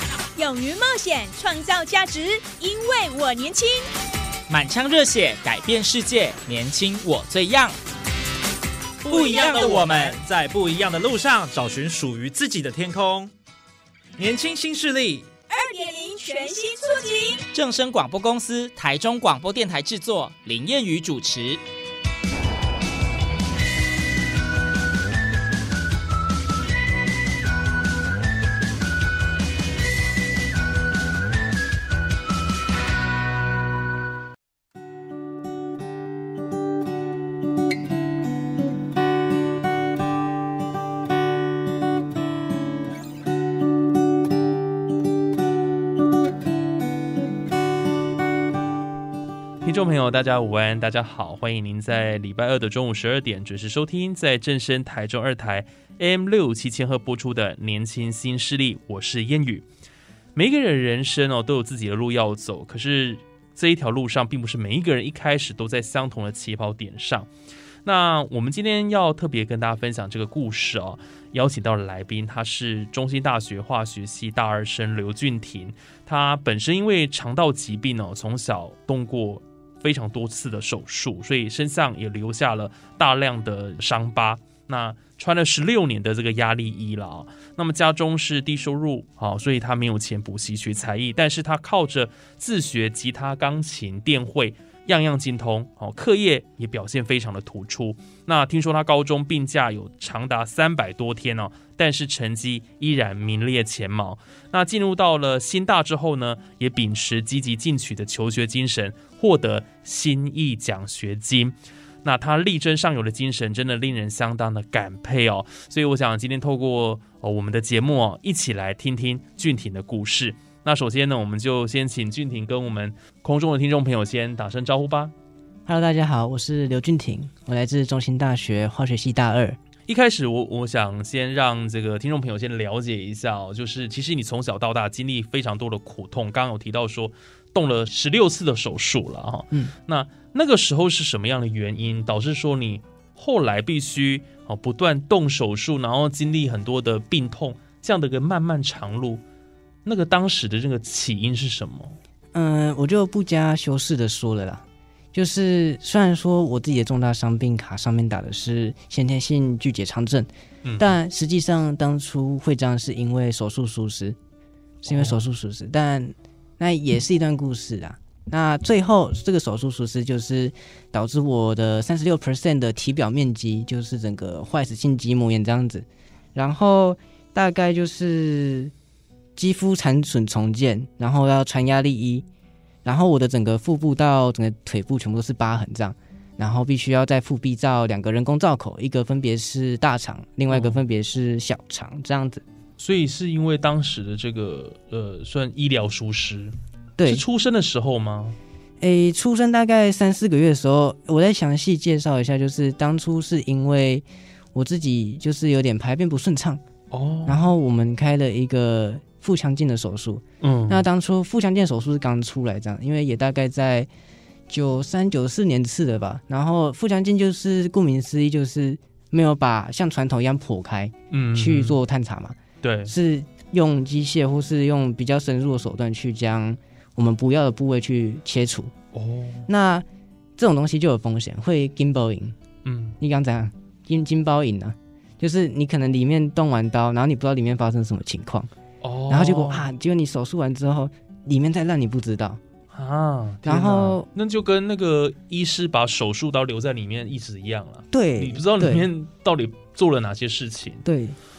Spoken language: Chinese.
勇于冒险，创造价值，因为我年轻。满腔热血，改变世界，年轻我最样。不一样的我们，在不一样的路上，找寻属于自己的天空。年轻新势力二点零全新出击，正声广播公司台中广播电台制作，林燕宇主持。听众朋友，大家午安，大家好，欢迎您在礼拜二的中午十二点准时收听，在正声台中二台 M 六七千赫播出的《年轻新势力》，我是烟雨。每一个人人生哦都有自己的路要走，可是这一条路上，并不是每一个人一开始都在相同的起跑点上。那我们今天要特别跟大家分享这个故事哦，邀请到的来宾，他是中兴大学化学系大二生刘俊廷，他本身因为肠道疾病哦，从小动过。非常多次的手术，所以身上也留下了大量的伤疤。那穿了十六年的这个压力衣了啊。那么家中是低收入，啊，所以他没有钱补习学才艺，但是他靠着自学吉他、钢琴、电绘，样样精通。哦，课业也表现非常的突出。那听说他高中病假有长达三百多天哦，但是成绩依然名列前茅。那进入到了新大之后呢，也秉持积极进取的求学精神。获得新意奖学金，那他力争上游的精神真的令人相当的感佩哦。所以我想今天透过哦我们的节目哦，一起来听听俊廷的故事。那首先呢，我们就先请俊廷跟我们空中的听众朋友先打声招呼吧。Hello，大家好，我是刘俊廷，我来自中兴大学化学系大二。一开始我我想先让这个听众朋友先了解一下哦，就是其实你从小到大经历非常多的苦痛，刚刚有提到说。动了十六次的手术了哈，嗯，那那个时候是什么样的原因导致说你后来必须哦不断动手术，然后经历很多的病痛这样的一个漫漫长路？那个当时的这个起因是什么？嗯，我就不加修饰的说了啦，就是虽然说我自己的重大伤病卡上面打的是先天性巨结肠症，嗯，但实际上当初会这样是因为手术疏失，是因为手术疏失，但。那也是一段故事啊。那最后这个手术实施就是导致我的三十六 percent 的体表面积就是整个坏死性肌膜炎这样子，然后大概就是肌肤残损重建，然后要穿压力衣，然后我的整个腹部到整个腿部全部都是疤痕这样，然后必须要在腹壁造两个人工造口，一个分别是大肠，另外一个分别是小肠这样子。所以是因为当时的这个呃，算医疗疏失，对，是出生的时候吗？诶，出生大概三四个月的时候，我再详细介绍一下，就是当初是因为我自己就是有点排便不顺畅哦，然后我们开了一个腹腔镜的手术，嗯，那当初腹腔镜手术是刚出来这样，因为也大概在九三九四年次的吧，然后腹腔镜就是顾名思义就是没有把像传统一样剖开，嗯，去做探查嘛。对，是用机械或是用比较深入的手段去将我们不要的部位去切除。哦，那这种东西就有风险，会金包银。嗯，你刚讲金金包银呢，就是你可能里面动完刀，然后你不知道里面发生什么情况。哦，然后结果啊，结果你手术完之后，里面再烂，你不知道啊。然后那就跟那个医师把手术刀留在里面一直一样了。对，你不知道里面到底做了哪些事情。对。